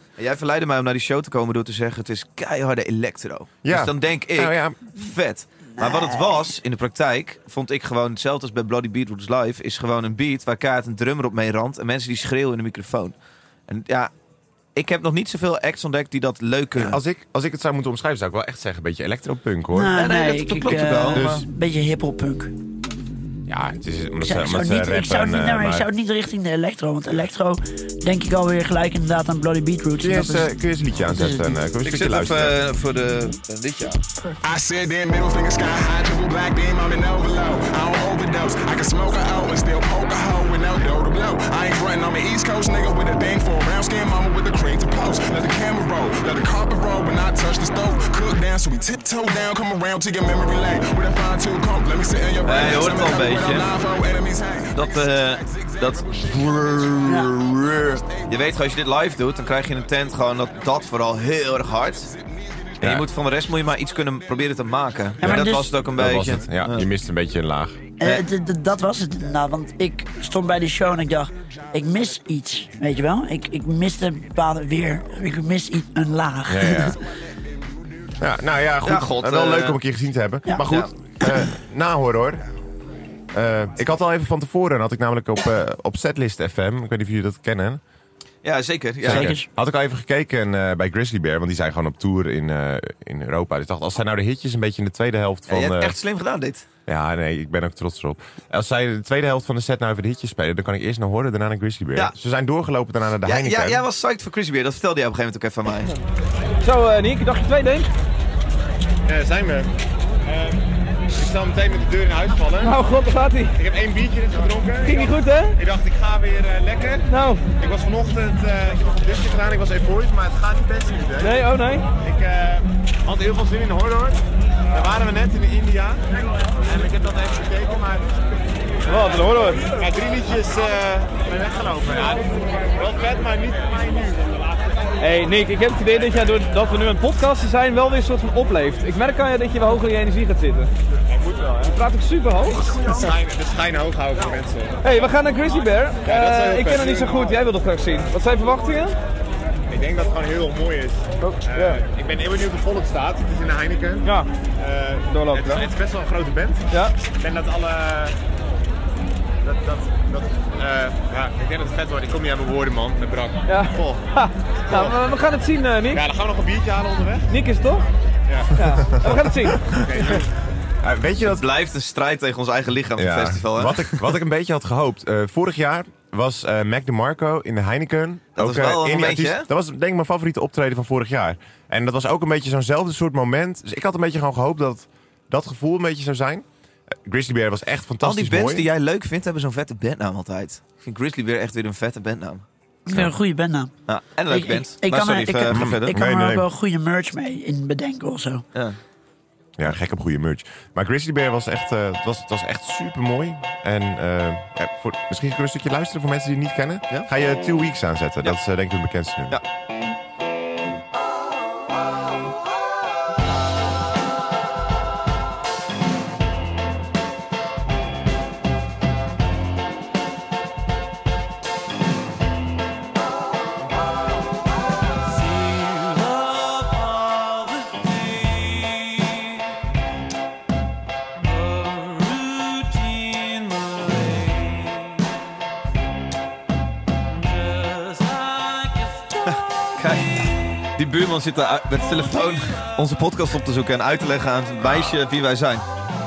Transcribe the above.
Jij verleidde mij om naar die show te komen door te zeggen... het is keiharde electro. Ja. Dus dan denk ik, Nou ja, vet. Maar wat het was, in de praktijk, vond ik gewoon hetzelfde als bij Bloody Beatroots Live... is gewoon een beat waar kaart een drummer op mee randt... en mensen die schreeuwen in de microfoon. En ja, ik heb nog niet zoveel acts ontdekt die dat leuk kunnen. Als ik, als ik het zou moeten omschrijven, zou ik wel echt zeggen: een beetje electropunk hoor. Nou, Nee, nee, dat- ik- dat ik, klopt ook eh, wel, maar- Een beetje hiphop-punk. ja, het is omdat Ik ze, zou, omdat ik zou ze niet, ik zou het rappen, niet, nou, eh, ik zou maar- het niet richting de electro. Want electro denk ik alweer gelijk inderdaad aan Bloody Beetroots. Kun je, Dat eens, is- eh, kun je eens een liedje aanzetten? En, eh, kun je eens een ik stukje zit even luisteren? eh, voor de, eh, dit jaar. I said then middle finger sky high, triple black beam on an overload. I don't overdose. I can smoke a O and still poke a hoe with no dough to blow. I ain't frontin' on the East Coast nigga with a thing for a brown skin mama with a cream to post. Let the camera roll, let the carpet roll when I touch the stove. Cook down, so we tiptoe down, come around to your memory lane. With a fine tooth comb, let me sit in your Hey, brain. je hoort het al een Without beetje. blindfold, enemies hang. Dat, eh, dat... Je weet gewoon, als je dit live doet, dan krijg je in een tent gewoon dat, dat vooral heel erg hard. En je Ja. moet van de rest moet je maar iets kunnen proberen te maken. En maar dat dus- was het ook een Dat was beetje. het. Ja, je mist een beetje een laag. Eh, d- d- dat was het nou, want ik stond bij die show en ik dacht, ik mis iets, weet je wel? Ik, ik miste een bepaalde weer, ik mis iets, een laag. Ja, ja. ja, nou ja, goed. Ja, god, Eh, wel eh, leuk om een keer gezien te hebben. Ja. Maar goed, eh nahoor hoor. Eh, ik had al even van tevoren, had ik namelijk op, eh, op Setlist FM, ik weet niet of jullie dat kennen. Ja, zeker. Ja. Zeker. Had ik al even gekeken eh, bij Grizzly Bear, want die zijn gewoon op tour in, eh, in Europa. Dus ik dacht, als zij nou de hitjes een beetje in de tweede helft Ja, van... je hebt eh, echt slim gedaan dit. Ja, nee, ik ben ook trots erop. Als zij de tweede helft van de set nou even de hitjes spelen, dan kan ik eerst naar horen, daarna naar Grizzly Bear. Ja. Ze zijn doorgelopen daarna naar de Ja, Heineken. ja, jij was psyched voor Chris Beer, dat vertelde jij op een gegeven moment ook even aan mij. Zo, eh Nick, dagje twee, denk ik. Ja, Eh, zijn we. Ehm, ik zal meteen met de deur in huis vallen. Oh god, daar gaat hij. Ik heb één biertje dit gedronken. Ging ik, niet dacht, goed, hè? ik dacht, ik ga weer eh, lekker. Nou, Ik was vanochtend, eh ik heb nog een dutje gedaan, ik was euforisch, maar het gaat niet best nu. Hè? nee, oh nee. Ik eh, had heel veel zin in horror. Daar waren we net in India. En ik heb dat even gekeken, maar... Wat een horror. Ja, drie liedjes eh ben weggelopen. Ja, wel vet, maar niet voor mij nu. Hey Nick, ik heb het idee dat jij doordat we nu aan het podcasten zijn wel weer een soort van opleeft. Ik merk aan je dat je wel hoger in je energie gaat zitten. Dat moet wel, hè. Je praat ook super hoog. De schijn, de schijn hoog houden voor mensen. Hey, we gaan naar Grizzly Bear. dat is Eh, heel ik vet. ken hem niet zo goed, jij wil dat graag zien. Wat zijn verwachtingen? Oh, Ik denk dat het gewoon heel mooi is. Eh, ja. Ik ben heel benieuwd hoe vol het staat. Het is in de Heineken. Ja, Eh, Doorlopen, het, is- hè? het is best wel een grote band. ja. Ik denk dat alle. Dat, dat, dat, eh, ja, ik denk dat het vet wordt. Ik kom niet aan mijn woorden, man. Met brak. ja. Goh. Ha, Nou, we- we gaan het zien, eh, Nick. Ja, dan gaan we nog een biertje halen onderweg. Nick is het toch? Ja. We gaan het zien. Eh, weet je dat Het blijft een strijd tegen ons eigen lichaam van Ja, het festival. Hè? Wat ik, wat ik een beetje had gehoopt. eh, vorig jaar was eh Mac DeMarco in de Heineken. Dat was eh, wel een indie momentje, artiest. hè? Dat was denk ik mijn favoriete optreden van vorig jaar. En dat was ook een beetje zo'nzelfde soort moment. Dus ik had een beetje gewoon gehoopt dat dat gevoel een beetje zou zijn. Eh, Grizzly Bear was echt Al fantastisch die bands mooi. die jij leuk vindt, hebben zo'n vette bandnaam altijd. Ik vind Grizzly Bear echt weer een vette bandnaam. Ik vind het een goede bandnaam. Ja, en een leuke Ik- ik- band. ik maar kan er- sorry, ik- eh, ga Mm. verder. Ik kan Nee, er nee. ook wel goede merch mee in bedenken of zo. Ja. Ja, gek op goede merch. Maar Grizzly Bear was echt, eh, het was, het was echt super mooi. En eh, ja, voor, misschien kun je een stukje luisteren voor mensen die het niet kennen. Ja. Ga je Two Weeks aanzetten. Dat is eh, denk ik hun bekendste nummer. Ja. Kijk, die buurman zit daar met de telefoon onze podcast op te zoeken en uit te leggen aan het meisje wie wij zijn.